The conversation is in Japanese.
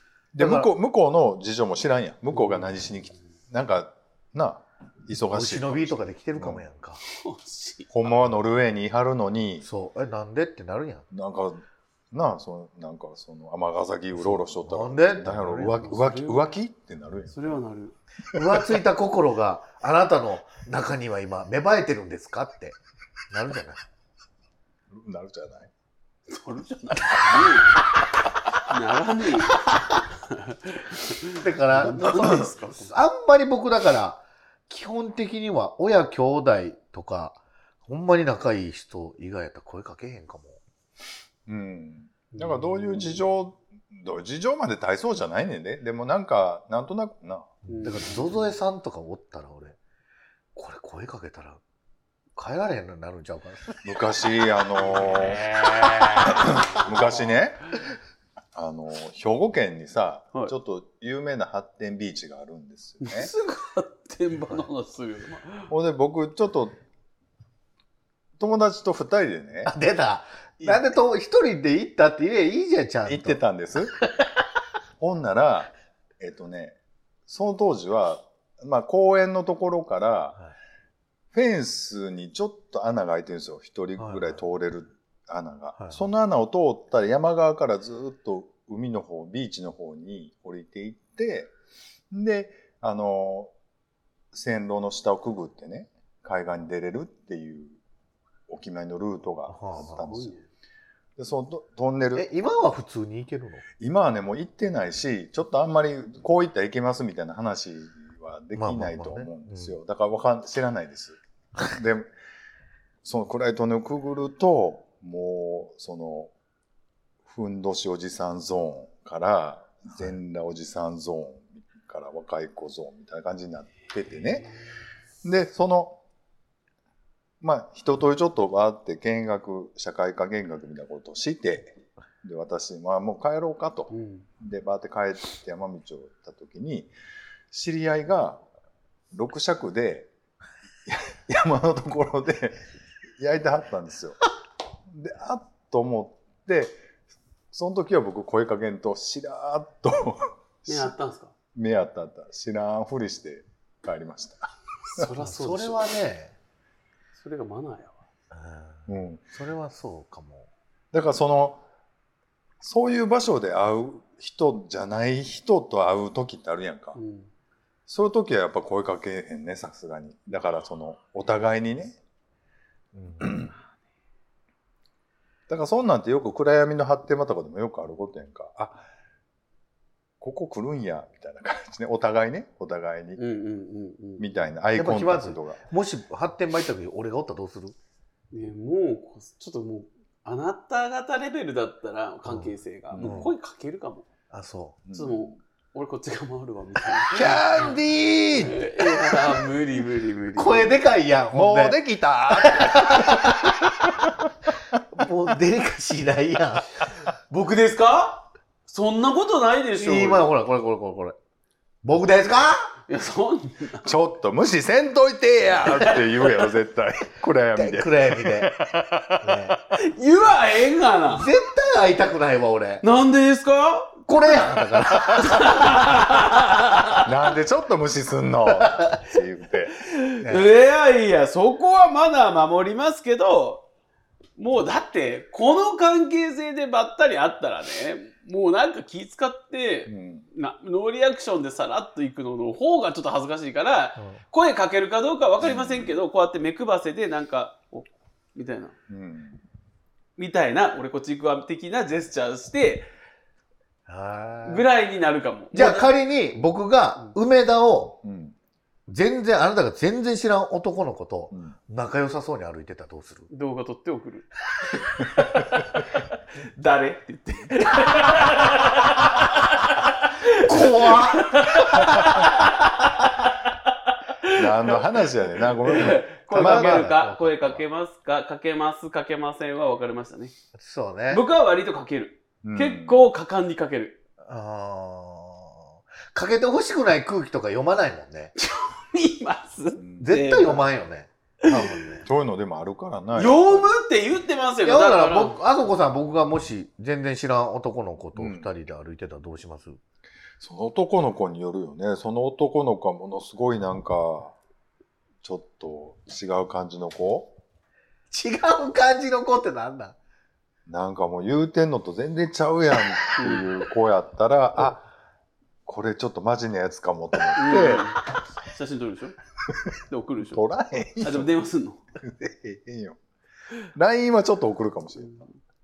で、だから向こう、向こうの事情も知らんやん。向こうが何しに来て、なんか、な、忙おしい。忍びとかで来てるかもやんか。欲しいほんまはノルウェーにいはるのに、そう。え、なんでってなるやん。なんか、なあ、そのなんか、その、尼崎うろうろしとったら、なんでなんやろ、な浮や気、浮る気、浮気ってなるやん。それはなる浮ついた心があなたの中には今芽生えてるんですかってなるじゃない。なるじゃないそれじゃないなら ねえよだから、ななんですかあんまり僕だから、基本的には親兄弟とか、ほんまに仲いい人以外やったら声かけへんかも。うん。なんかどういう事情、どういう事情まで大層じゃないねんね。でもなんか、なんとなくな。うんだから、ゾゾエさんとかおったら俺、これ声かけたら、帰られへんのになる んちゃうかな。 昔、あのー昔ね、あの兵庫県にさ、はいちょっと有名な発展ビーチがあるんですよね。 すぐ発展場の話するよな。ほんで僕ちょっと友達と二人でねあ、出た。なんでと、一人で行ったって言えばいいじゃん、ちゃんと。行ってたん です。ほんならえっ、とねその当時は、まあ、公園のところからはフェンスにちょっと穴が開いてるんですよ一人ぐらい通れる穴が、はいはいその穴を通ったら山側からずっと海の方ビーチの方に降りていってであの線路の下をくぐってね海岸に出れるっていうお決まりのルートがあったんですよ。でそのトトンネルえ、今は普通に行けるの今はねもう行ってないしちょっとあんまりこういったらいけますみたいな話はできないと思うんですよ、だからわかん知らないですでその暗いトンネルをくぐるともうそのふんどしおじさんゾーンから全裸おじさんゾーンから若い子ゾーンみたいな感じになっててねでそのまあ一通りちょっとわーって見学社会科見学みたいなことをしてで私、まあ、もう帰ろうかと。うん。でバーって帰って山道を行った時に知り合いが六尺で や山のところで焼いてはったんですよ。であっと思ってその時は僕声かけんとしらーっとね、あったんですか目当たった知らんふりして帰りました。そりゃそうそでしれょ。はね、それがマナーやわ。うんうん、それはそうかも。だからそのそういう場所で会う人じゃない人と会う時ってあるやんか。うん。そういう時はやっぱ声かけへんね、さすがに。だからその、お互いにね。うん、だからそんなんてよく暗闇の発展場とかでもよくあることやんか。あ、ここ来るんや、みたいな感じね。お互いね、お互いに。うんうんうんうん。ね、みたいなアイコンタクトが。もし発展場行った時俺がおったらどうするもうこ、ちょっともう、あなた方レベルだったら、関係性が。うんもう声かけるかも。あ、そ。うんちょっともう、俺こっちが回るわ、みたいうな。キャンディー いや、無理無理無理。声でかいやん、ほもんでうできたもうデリカシーないや僕ですかそんなことない でしょ。ん。今、ほら、これこれこれこれ。僕ですかいや、そんな。ちょっと無視せんといてやって言うやろ、絶対。暗闇 で。暗闇で。 ね言わへんがな。絶対会いたくないわ、俺。なんでですかこれやん、だから。なんでちょっと無視すんのって言って。いやいや、そこはまだ守りますけど、もうだって、この関係性でばったり会ったらね、もうなんか気使っうて、んなノーリアクションでさらっと行くのの方がちょっと恥ずかしいから、声かけるかどうかわかりませんけど、こうやって目配せでなんか、おみたいな。うんみたいな、俺こっち行くわ、的なジェスチャーして、はいぐらいになるかも。じゃあ仮に僕が梅田をうん全然、あなたが全然知らん男の子とうん仲良さそうに歩いてたらどうする動画撮って送る。 誰って言って。怖っ何の話やねんな、ごめんごめん。声かけるまあか、声かけますか、かけます、かけませんは分かりましたね。そうね。僕は割とかける。うん結構果敢にかける。あーかけてほしくない空気とか読まないもんね。います。うん絶対読まんよね。多分ね。そういうのでもあるからな。読むって言ってますいよ。やだからら僕、あそこさん僕がもし全然知らん男の子と二人で歩いてたらどうします、その男の子によるよね。その男の子はものすごいなんか、ちょっと違う感じの子違う感じの子ってなんだなんかもう言うてんのと全然ちゃうやんっていう子やったら、あ、これちょっとマジなやつかもと思っ、うん写真撮るでしょで、送るでしてょ取らへあ、でも電話すんの。んよ。LINE はちょっと送るかもしれん。